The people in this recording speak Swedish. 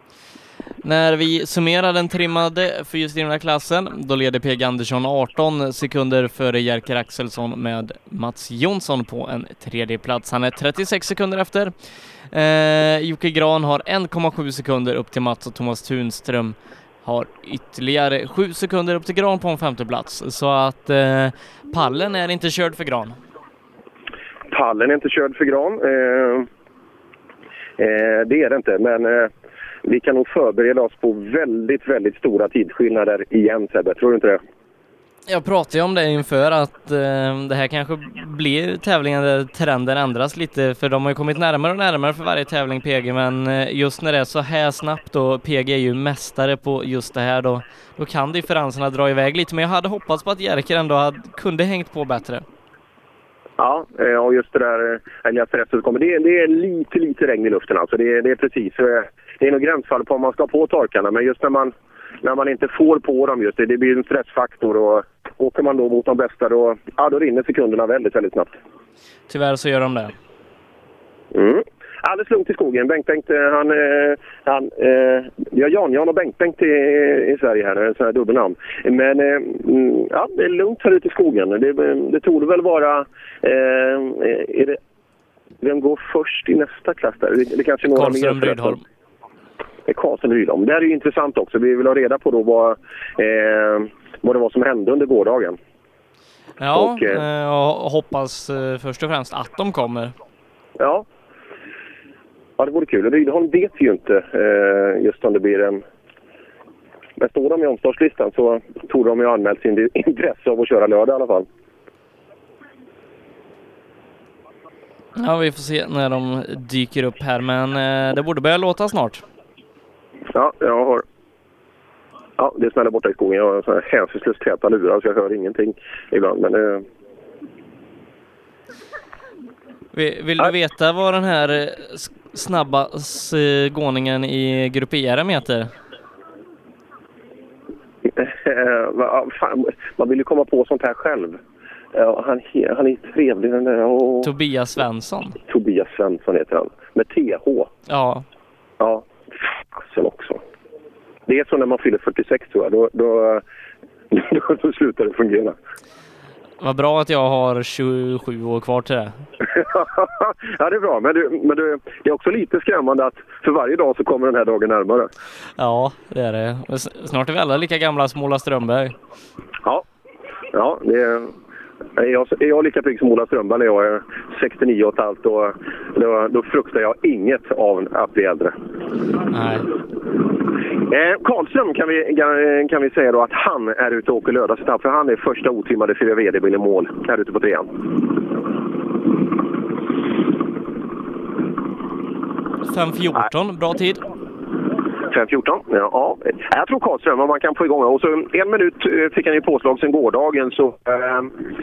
När vi summerar den trimmade fyrhjulsdrivna klassen, då leder PG Andersson 18 sekunder före Jerker Axelsson med Mats Jonsson på en tredje plats. Han är 36 sekunder efter. Eh, Jocke Gran har 1,7 sekunder upp till Mats och Thomas Tunström har ytterligare 7 sekunder upp till Gran på en femte plats. Så att eh, pallen är inte körd för Gran. Pallen är inte körd för gran. Eh, eh, det är det inte, men eh, vi kan nog förbereda oss på väldigt, väldigt stora tidsskillnader igen Sebbe. Tror du inte det? Jag pratade ju om det inför att eh, det här kanske blir tävlingen där trenden ändras lite för de har ju kommit närmare och närmare för varje tävling PG men eh, just när det är så här snabbt och PG är ju mästare på just det här då, då kan differenserna dra iväg lite men jag hade hoppats på att Jerker ändå hade, kunde hängt på bättre. Ja, eh, och just det där eh, Elias Stress kommer. Det, är- det är lite, lite regn i luften alltså. Det, är- det är precis. eh, Det är nog gränsfall på om man ska på torkarna, men just när man, när man inte får på dem just det, det blir en stressfaktor och åker man då mot de bästa då, ja, då rinner sekunderna väldigt, väldigt snabbt. Tyvärr så gör de det. Mm. Alldeles lugnt i skogen. Bengt-Bengt, eh, han... eh, han eh, vi har Jan-Jan och Bengt-Bengt i, i Sverige här, en sån här dubbelnamn. Men eh, mm, ja, det är lugnt här ute i skogen. Det, det torde väl vara... Eh, är det, vem går först i nästa klass där? Det, det kanske är några Karlström mer Rydholm. Det är Karlström Rydholm. Det här är ju intressant också. Vi vill ha reda på då vad, eh, vad det var som hände under gårdagen. Ja, Och, eh, eh, och hoppas eh, först och främst att de kommer. Ja. Ja, det vore kul. Rydholm vet ju inte eh, just om det blir en... Men står de i omstartslistan så tror de ju ha anmält sin intresse av att köra lördag i alla fall. Ja, vi får se när de dyker upp här men eh, det borde börja låta snart. Ja, jag har... Ja, det smäller borta i skogen. Jag har en sån här hänsynslöst täta lurar så jag hör ingenting ibland. Men eh, Vi- Vill du veta vad den här eh, s- snabba s- eh, gåningen i Grupp ERM heter? va- ja, fan, man vill ju komma på sånt här själv. Ja, han, he- han är trevlig den där. Åh. Tobias Svensson. Tobias Svensson heter han. Med TH. Ja, Ja, fasen också. Det är så när man fyller 46 tror jag. Då, då, då, då slutar det fungera. vad bra att jag har 27 år kvar till det. ja, det är bra. Men, du, men du, det är också lite skrämmande att för varje dag så kommer den här dagen närmare. Ja, det är det. Och s- Snart är vi alla lika gamla som Ola Strömberg. Ja, ja det är... Är jag, är jag lika pigg som Ola Strömberg när jag är 69 och ett halvt, då, då, då fruktar jag inget av att bli äldre. Nej. Eh, Karlström kan vi, eh, kan- kan vi säga då att han är ute och åker lördagsetapp, för han är första otrimmade 4 VD-bil i mål här ute på trean. Sen 14, bra tid. 5.14. Ja, ja. Jag tror Karlström, om man kan få igång det. Och så en minut eh, fick han ju påslag sen gårdagen. Så, eh,